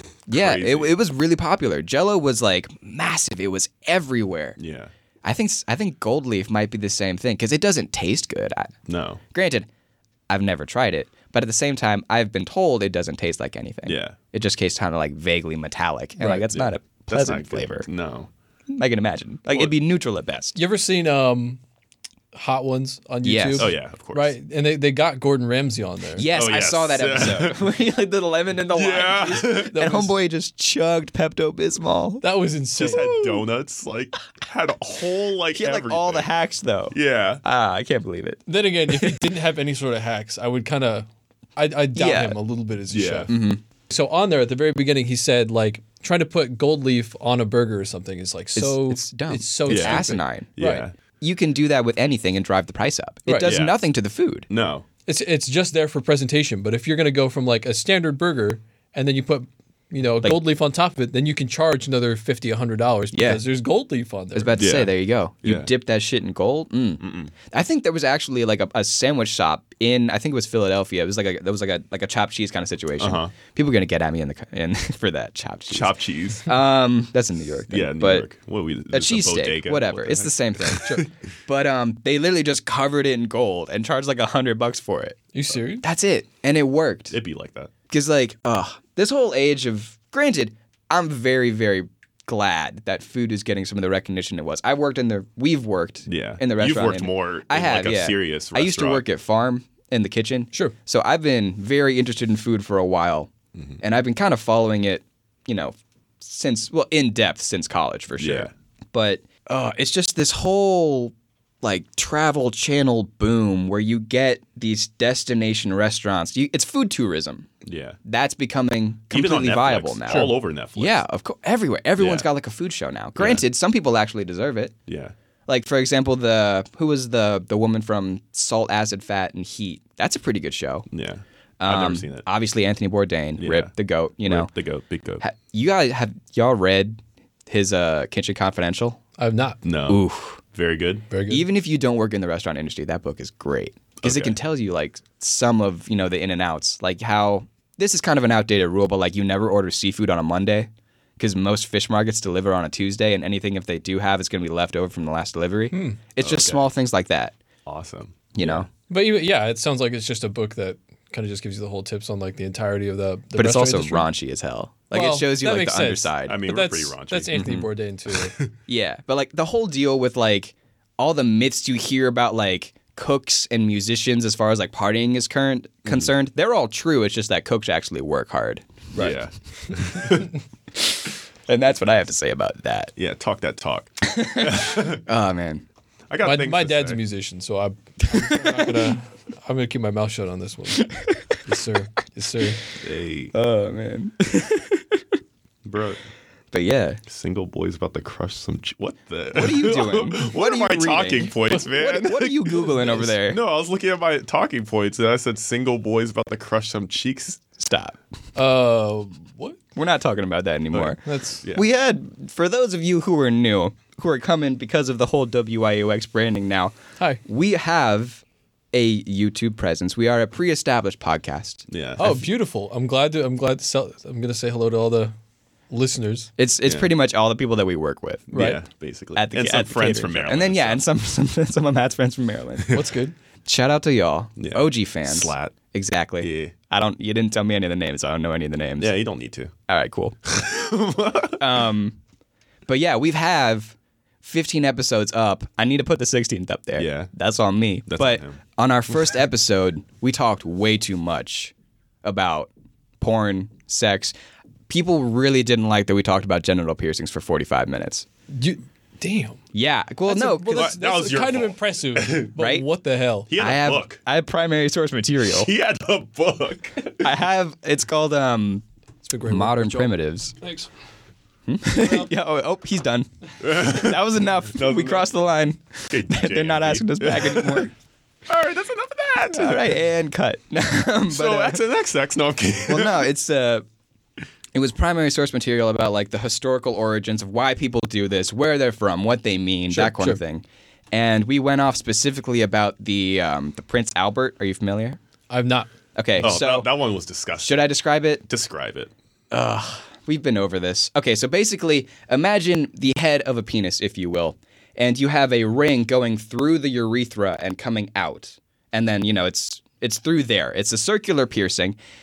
Yeah, Crazy. it, it was really popular. Jello was like massive. It was everywhere. Yeah. I think s- I think gold leaf might be the same thing because it doesn't taste good. I, No. granted, I've never tried it, but at the same time, I've been told it doesn't taste like anything. Yeah. it just tastes kind of like vaguely metallic, and like that's not a That's pleasant not good. flavor. No. I can imagine. Like it'd be neutral at best. You ever seen um, Hot Ones on YouTube? Yes. Oh yeah, of course. Right, and they, they got Gordon Ramsay on there. Yes, Oh, I saw that yes. episode. Where he, like the lemon and the Yeah. lime. juice, Just and homeboy just chugged Pepto Bismol. That was insane. had donuts, like had a whole like He had like all the everything. hacks though. Yeah. Ah, I can't believe it. then again, if he didn't have any sort of hacks, I would kind of, I I doubt Yeah. Mm-hmm. him a little bit as a Yeah. chef. So on there at the very beginning, he said like trying to put gold leaf on a burger or something is like so it's dumb. It's so It's stupid. asinine. Yeah. Right. You can do that with anything and drive the price up. It Right. does Yeah. nothing to the food. No. It's it's just there for presentation. But if you're gonna go from like a standard burger and then you put you know gold leaf on top of it, then you can charge another fifty, hundred dollars Yeah. because there's gold leaf on there. I was about to Yeah. say, there you go. You Yeah. dip that shit in gold. Mm. I think there was actually like a, a sandwich shop in I think it was Philadelphia. It was like a that was like a like a chopped cheese kind of situation. People are gonna get at me in the co- in for that chopped cheese. Uh-huh. Chopped cheese. Um, that's in New York. Thing, yeah, New but York. What we a cheesesteak, whatever. it's the same thing. but um, they literally just covered it in gold and charged like a hundred bucks for it. you serious? That's it, and it worked. It'd be like that. Because, like, ugh, this whole age of, granted, I'm very, very glad that food is getting some of the recognition it was. I worked in the, we've worked Yeah. in the You've restaurant. worked in- more I in, have, like, a yeah. serious I used to restaurant. work at Farm in the kitchen. Sure. So I've been very interested in food for a while. Mm-hmm. And I've been kind of following it, you know, since, well, in depth since college for sure. Yeah. But uh, it's just this whole like travel channel boom where you get these destination restaurants. You, it's food tourism Yeah. that's becoming Even on completely Netflix, viable now. All over Netflix. Yeah, of course. Everywhere. Everyone's Yeah. got like a food show now. Granted, some people actually deserve it. Yeah. Like for example, the who was the the woman from Salt, Acid, Fat, and Heat? That's a pretty good show. Yeah. I've Um, never seen it. Obviously, Anthony Bourdain, Yeah. Rip the Goat. You know, the goat, big goat. Ha- you guys have y'all read his uh Kitchen Confidential? I'm not. no. Oof. Very good. Very good. Even if you don't work in the restaurant industry, that book is great because it Okay. can tell you like some of you know the in and outs, like how this is kind of an outdated rule, but like you never order seafood on a Monday because most fish markets deliver on a Tuesday, and anything if they do have is going to be left over from the last delivery. Hmm. It's just small things like that, Awesome. you know. But even, yeah, it sounds like it's just a book that kind of just gives you the whole tips on like the entirety of the. the But it's restaurant also industry. raunchy as hell. Like Well, it shows you that like the makes sense. underside. I mean, But we're that's pretty raunchy. that's Anthony Mm-hmm. Bourdain too. Yeah, but like the whole deal with like all the myths you hear about like cooks and musicians as far as like partying is current Mm. concerned, they're all true. It's just that cooks actually work hard. right. Yeah. And that's what I have to say about that. Yeah. Talk that talk. Oh man. I got My, things my to dad's say. a musician, so I'm, I'm not gonna. I'm gonna keep my mouth shut on this one. yes, sir. Yes, sir. Hey, Oh man. bro. But yeah. Single boys about to crush some. Ch- what the? What are you doing? what, What are am you I reading? talking points, man? What, what are you googling over there? No, I was looking at my talking points and I said single boys about to crush some cheeks. Stop. Uh, what? We're not talking about that anymore. That's Yeah. We had for those of you who are new, who are coming because of the whole WIUX branding now. Hi. We have a YouTube presence. We are a pre-established podcast. Yeah. oh, beautiful. I'm glad to. I'm glad to sell. I'm gonna say hello to all the listeners. It's it's pretty much all the people that we work with. right. Yeah, basically. At the, and at some the friends catering from show. Maryland. And then yeah, and some some some of Matt's friends from Maryland. What's good? Shout out to y'all. Yeah. OG fans. Slat. Exactly. Yeah. I don't. You didn't tell me any of the names. I don't know any of the names. Yeah, you don't need to. All right. Cool. um, but yeah, we've have 15 episodes up. I need to put the 16th up there. Yeah. That's on me. That's but on him. on our first episode, we talked way too much about porn, sex. People really didn't like that we talked about genital piercings for 45 minutes. You, damn. Yeah. Well, That's a- no, well, that's, that that's was your kind fault. of impressive. But Right? What the hell? He had I a have book. I have primary source material. He had a book. I have it's called um It's been great work. Modern Good job. Primitives. Thanks. Yeah, oh, oh, he's done. that was enough. we enough. crossed the line. Okay, They're not asking us back anymore. All right, that's enough of that. All right, and cut. But, So uh, that's an XX. No, I'm kidding. well, no, it's uh, it was primary source material about like the historical origins of why people do this, where they're from, what they mean, that kind of sure. thing. And we went off specifically about the um, the Prince Albert. Are you familiar? I'm not. Okay, Oh, so that, that one was disgusting. should I describe it? describe it? We've been over this. Okay, so basically, imagine the head of a penis, if you will, and you have a ring going through the urethra and coming out, and then you know it's it's through there. It's a circular piercing,